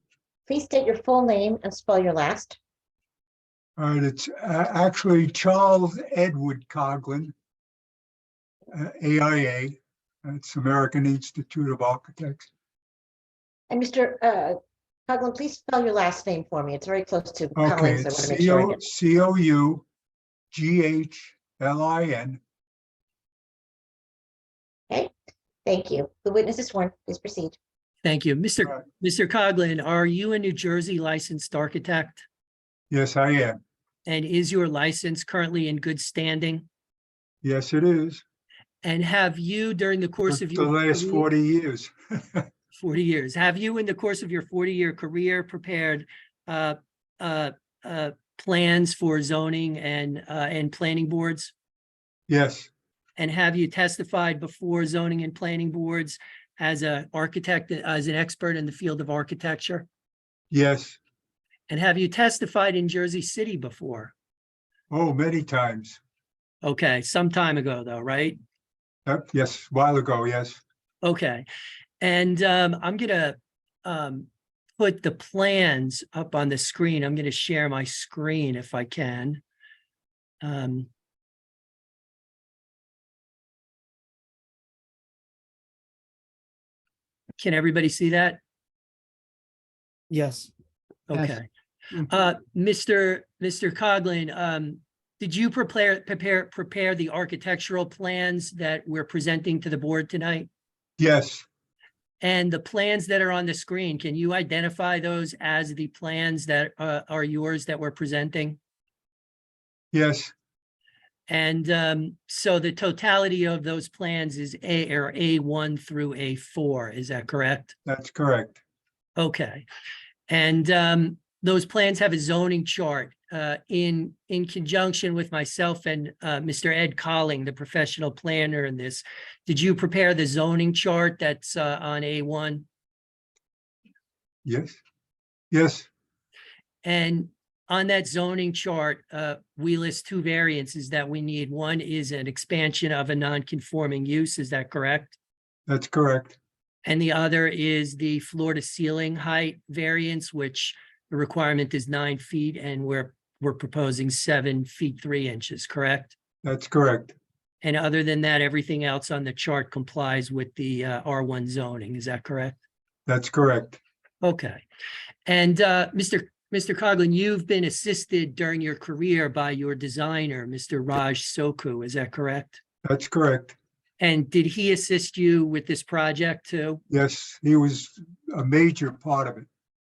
Please state your full name and spell your last. All right, it's a- actually Charles Edward Coglin, uh, AIA, that's American Institute of Architects. And Mr. uh, Coghlan, please spell your last name for me. It's very close to Okay, Collins. I want it's to make sure I get. C O U G H L I N. Thank you. The witness is sworn. Please proceed. Thank you. Mr. Right. Mr. Coglin, are you a New Jersey licensed architect? Yes, I am. And is your license currently in good standing? Yes, it is. And have you during the For course of The your last career- 40 years. 40 years, have you in the course of your 40-year career prepared uh, uh, uh, plans for zoning and, uh, and planning boards? Yes, And have you testified before zoning and planning boards as an architect, as an expert in the field of architecture? yes. And have you testified in Jersey City before? Oh, many times. Okay, some time ago though, right? Yep, Yes, while ago, yes. Okay, and um, I'm gonna um, put the plans up on the screen. I'm gonna share my screen if I can. Um, Can everybody see that? Yes. Yes. Okay. Mhm. Uh, Mr. Mr. Coglin, um, did you prepare, prepare, prepare the architectural plans that we're presenting to the board tonight? Yes, And the plans that are on the screen, can you identify those as the plans that uh, are yours that we're presenting? yes, And um, so the totality of those plans is A or A1 through A4, is that correct? that's correct. Okay. And um, those plans have a zoning chart uh, in, in conjunction with myself and uh, Mr. Ed Colling, the professional planner in this. Did you prepare the zoning chart that's uh, on A1? Yes, yes. And on that zoning chart, uh, we list two variances that we need. One is an expansion of a non-conforming use, is that correct? That's correct. And the other is the floor to ceiling height variance, which the requirement is nine feet and we're, we're proposing seven feet, three inches, correct? That's correct. And other than that, everything else on the chart complies with the, uh, R1 zoning, is that correct? That's correct. Okay. And uh, Mr. Mr. Coglin, you've been assisted during your career by your designer, Mr. Raj Soku, is that correct? That's correct. And did he assist you with this project too? Yes, he was a major part of it.